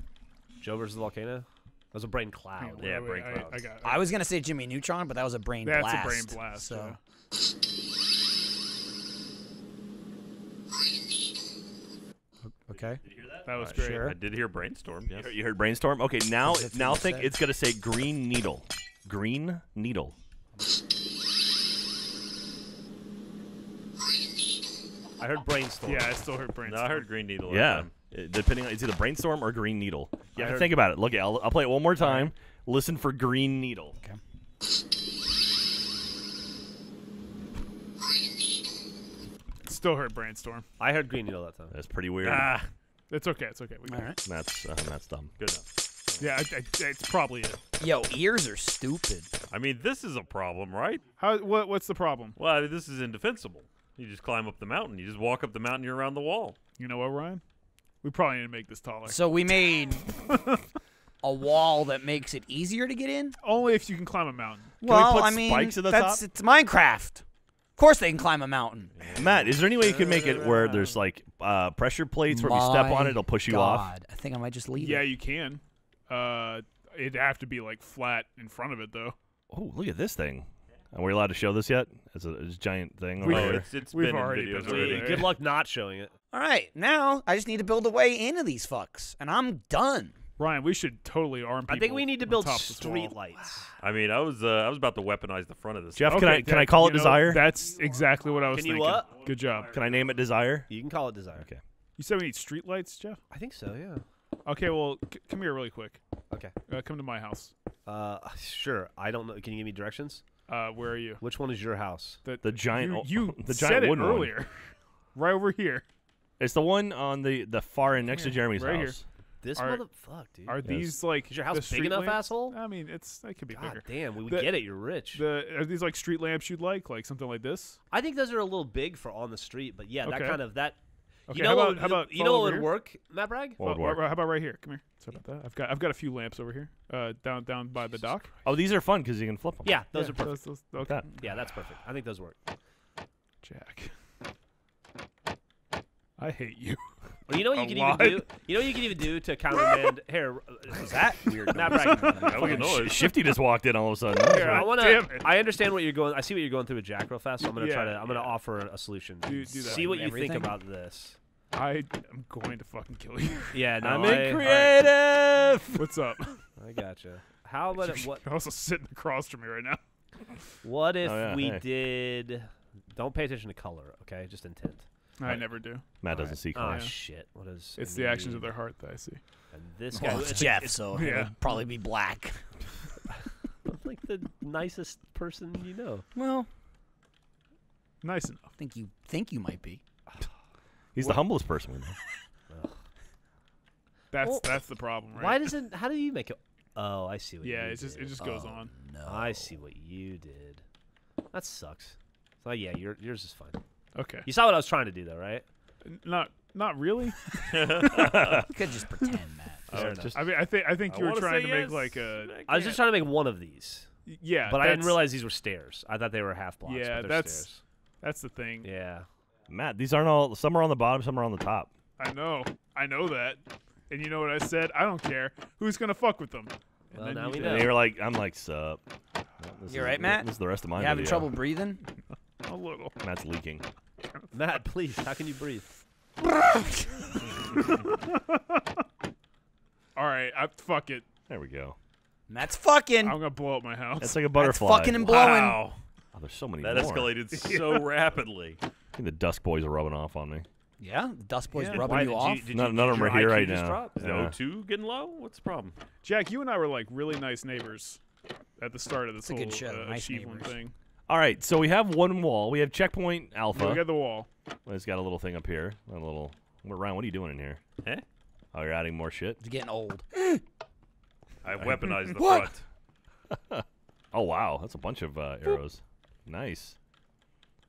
Joe versus the Volcano? That was a brain cloud. Yeah, wait, brain wait, I. I got. I was gonna say Jimmy Neutron, but that was a brain That's blast. a brain blast. So yeah. okay. That was Uh, great. sure. I did hear brainstorm. Yes. You heard- You heard brainstorm. Okay, now now think said? it's gonna say green needle. Green needle. I heard brainstorm. Yeah, I still heard brainstorm. No, I heard Green Needle. Yeah. time. Uh, Depending on it's either brainstorm or green needle. You I have to heard- think about it. Look, I'll, I'll play it one more time. Listen for green needle. Okay. Still heard brainstorm. I heard Green Needle that time. That's pretty weird. Ah, It's okay. It's okay. We All got it. right. That's uh, that's dumb. good enough. Yeah, I, I, it's probably it. Yo, ears are stupid. I mean, this is a problem, right? How? What? What's the problem? Well, I mean, this is indefensible. You just climb up the mountain. You just walk up the mountain. You're around the wall. You know what, Ryan? We probably need to make this taller. So we made a wall that makes it easier to get in. Only if you can climb a mountain. we well, put I mean, spikes at the that's top? it's Minecraft. Of course, they can climb a mountain. Matt, is there any way you can make it where there's like uh, pressure plates where if you step on it, it'll push you off? God, I think I might just leave Yeah, it. you can. Uh, it'd have to be like flat in front of it though. Oh, look at this thing. Are we allowed to show this yet? It's a, it's a giant thing We, oh, it's, it's we've been in already videos been already. Good luck not showing it. All right, now I just need to build a way into these fucks, and I'm done. Ryan, we should totally arm people. I think we need to build top of street lights. I mean, I was uh, I was about to weaponize the front of this. Jeff, Okay, can I can I call you it know, desire? That's exactly what I was Can you thinking. what? Good job. Can I name it desire? You can call it desire. Okay. You said we need street lights, Jeff. I think so, yeah. Okay, well, c- come here really quick. Okay. Uh, come to my house. Uh, sure. I don't know. Can you give me directions? Uh, where are you? Which one is your house? The The giant You, you the said giant it wooden one. earlier. right over here. It's the one on the the far end next to Jeremy's right here. house. This Are- motherfucker, dude. Are these like Is your house the big street enough, lamps? asshole? I mean, it's it could be God bigger. damn, we, we The- get it. You're rich. The are these like street lamps you'd like, like something like this? I think those are a little big for on the street, but yeah, that Okay. kind of that. Okay, you know how what? about how about you know what would work, Matt Bragg? What would work? How about right here? Come here. Sorry about that. I've got I've got a few lamps over here. Uh, down down by the dock. Oh, these are fun because you can flip them. Yeah, those Yeah, are perfect. those- Like okay, that. Yeah, that's perfect. I think those work. Jack. I hate you. Well, you know what you can lot. even do. You know what you can even do to countermand. Here, was that weird? Not Bragg. That was a noise. Shifty just walked in all of a sudden. Here, I want to. I understand what you're going. I see what you're going through with Jack real fast. So I'm gonna try to. I'm gonna offer a solution. Do- do that. See what you Everything? think about this. I am going to fucking kill you. Yeah, no, I'm I, in creative. What's up? I gotcha. How about it, what? You're also sitting across from me right now. What if Oh, yeah, we hey. did? Don't pay attention to color, okay? Just intent. I never do. Matt doesn't see Oh color. shit! What is? It's in the actions of their heart that I see. And this guy. Well, it's it's Jeff, so yeah. it'll probably be black. like the nicest person you know. Well, Nice enough. I think you think you might be. He's the humblest person we know. That's Well, that's the problem, right? Why does it? How do you make it? Oh, I see what. Yeah, you it just it did. just goes Oh, on. No. I see what you did. That sucks. So yeah, your yours is fine. Okay. You saw what I was trying to do, though, right? Not not really. You could just pretend, Matt. Fair Uh, just I mean, I think I think I you were wanna trying to make yes. like a I was just trying to make one of these, yeah, but I didn't realize these were stairs. I thought they were half blocks. Yeah, but they're that's- stairs. that's the thing. Yeah. Matt, these aren't all. Some are on the bottom, some are on the top. I know, I know that. And you know what I said? I don't care. Who's gonna fuck with them? And Well, then now you we know. And they were like, I'm like, sup. This You is- right, Matt? This is the rest of my You having video. trouble breathing? A little. Matt's leaking. Matt, please, how can you breathe? All right, I, fuck it. There we go. Matt's fucking. I'm gonna blow up my house. That's like a That's butterfly. fucking and blowing. Wow, Oh, there's so many that more. escalated so rapidly. I think the Dust Boys are rubbing off on me. Yeah, the Dust Boys Yeah. rubbing Why you did off. you? Did None- you, none of them are here right now. drop? Is the Yeah. O2 getting low? What's the problem? Jack, you and I were like really nice neighbors at the start of this It's a whole good show, uh, Nice achievement Neighbors. thing. All right, so we have one wall. We have checkpoint alpha. Yeah, we got the wall. It's got a little thing up here. A little. Well, Ryan, what are you doing in here? Eh? Oh, you're adding more shit. It's getting old. I weaponized the What? front. Oh wow, that's a bunch of uh, arrows. Nice.